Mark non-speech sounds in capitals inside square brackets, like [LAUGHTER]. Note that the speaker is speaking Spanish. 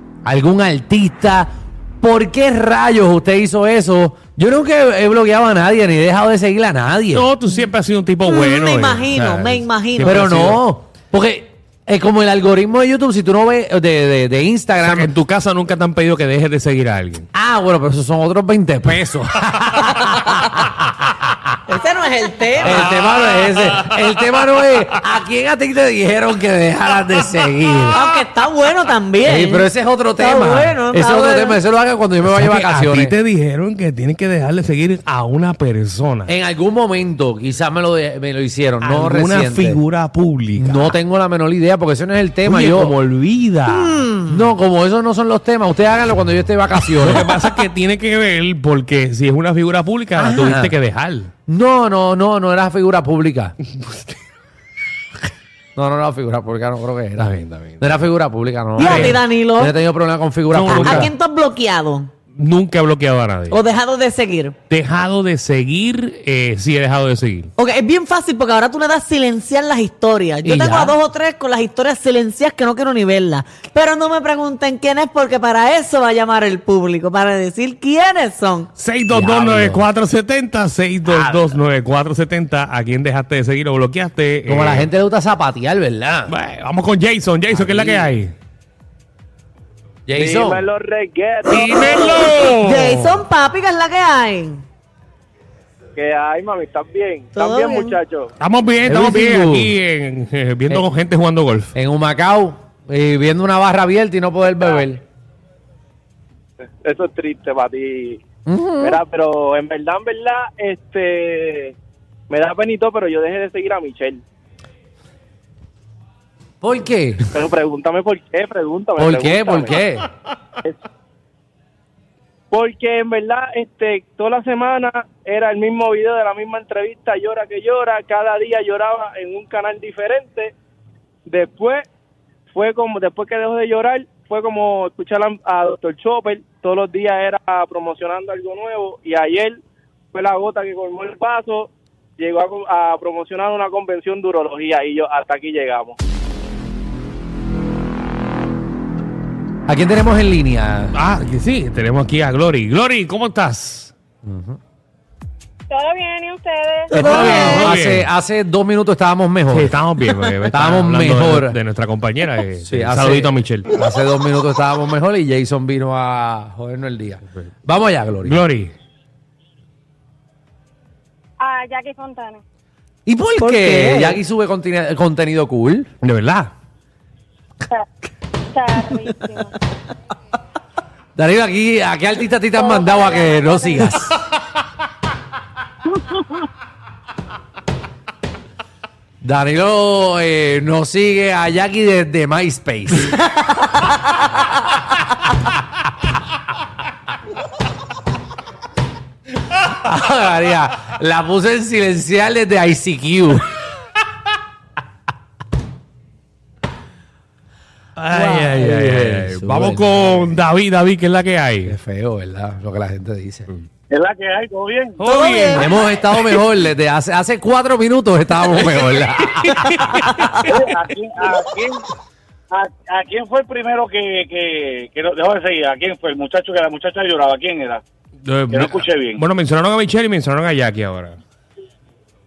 algún artista? ¿Por qué rayos usted hizo eso? Yo nunca he he bloqueado a nadie ni he dejado de seguir a nadie. No, tú siempre has sido un tipo bueno. Mm, me eh. imagino, O sea, me imagino. siempre Pero has sido- no, porque es como el algoritmo de YouTube, si tú no ves de, O sea, de- de que en Instagram. tu casa nunca te han pedido que dejes de seguir a alguien. Ah, bueno, pero esos son otros 20 [LAUGHS] [LAUGHS] pesos. Ese no es el tema. [LAUGHS] El tema no es ese. El tema no es a quién a ti te dijeron que dejaras de seguir. Aunque está bueno también. Ah. Sí, pero ese es otro Está tema. bueno, ese es está otro bueno. tema. Eso lo hagan cuando yo me vaya de O sea, que A vacaciones. ti te dijeron que tienes que dejar de seguir a una persona. En algún momento quizás me lo, de- me lo hicieron. Eh, No alguna reciente. figura pública. No tengo la menor idea porque ese no es el tema. Oye, yo como olvida. Mm. No, como esos no son los temas. Ustedes háganlo cuando yo esté de [LAUGHS] Lo que vacaciones. pasa es que tiene que ver porque si es una figura pública la Ajá. tuviste que dejar. no, no, no. No era figura pública. No, no era figura pública. No creo que era. bien, está bien. No era figura pública. No, ¿Y a Eh, ti, Danilo? No he tenido problema con figura No, pública. ¿A quién tú has bloqueado? Nunca he bloqueado a nadie. ¿O dejado de seguir? Dejado de seguir, eh, sí he dejado de seguir. Ok, es bien fácil porque ahora tú le das silenciar las historias. Yo Y tengo ya. a dos o tres con las historias silenciadas que no quiero ni verlas. Pero no me pregunten quién es porque para eso va a llamar el público, para decir quiénes son. 6229470, 6229470. ¿A quién dejaste de seguir o bloqueaste? Como a Eh, la gente le gusta zapatear, ¿verdad? bueno, Vamos con Jason. Jason, ¿qué es la que hay? Jason. Dímelo, reguero. ¡Dímelo! Jason, papi, que es la que hay. ¿Qué hay, mami? ¿Están bien? ¿Están Todo bien, bien. muchachos? Estamos bien, estamos bien Everything aquí en, eh, viendo con gente jugando golf. en un Macao eh, viendo una barra abierta y no poder beber. Eso es triste para ti. Mm. Mira, pero en verdad, en verdad, este... Me da penito, pero yo dejé de seguir a Michelle. ¿Por qué? Pero pregúntame por qué, pregúntame. ¿Por qué? ¿Por pregúntame. qué? Porque en verdad, este, toda la semana era el mismo video de la misma entrevista, llora que llora, cada día lloraba en un canal diferente. Después fue como, después que dejó de llorar, fue como escuchar a, a Dr. Chopper, todos los días era promocionando algo nuevo y ayer fue la gota que colmó el vaso, llegó a co- a, promocionar una convención de urología y yo hasta aquí llegamos. ¿A quién tenemos en línea? Ah, que sí, tenemos aquí a Glory. Glory, ¿cómo estás? Todo bien, ¿y ustedes? Estamos bien, bien. todo Hace, bien. hace dos minutos estábamos mejor. Sí, estamos bien. [LAUGHS] bebé. Estábamos Hablando de- mejor. De, nuestra compañera. eh, Sí, eh, hace- Saludito a Michelle. Hace dos minutos estábamos mejor y Jason vino a jodernos el día. Vamos allá, Gloria. Glory. A Jackie Fontana. ¿Y por, ¿Por qué? qué? Jackie sube contin- contenido cool. De verdad. Está- está riquísimo. Darío, aquí, ¿a qué artista a ti te han mandado a que no sigas? Danilo eh, nos sigue a Jackie desde MySpace. Ah, María, la puse en silencial desde ICQ. Ay, Wow. ay, ay, ay, ay. Eso, Vamos bueno. con David, David, que es la que hay. Qué feo, ¿verdad? Lo que la gente dice. Es la que hay, todo bien. Todo bien. Hemos estado mejor desde hace, hace cuatro minutos estábamos mejor. Oye, ¿a quién, a, quién, a, a quién fue el primero que, que, que no- dejó de seguir? ¿A quién fue? El muchacho que la muchacha lloraba. ¿Quién era? Eh, no escuché bien. Bueno, mencionaron a Michelle y mencionaron a Jackie ahora.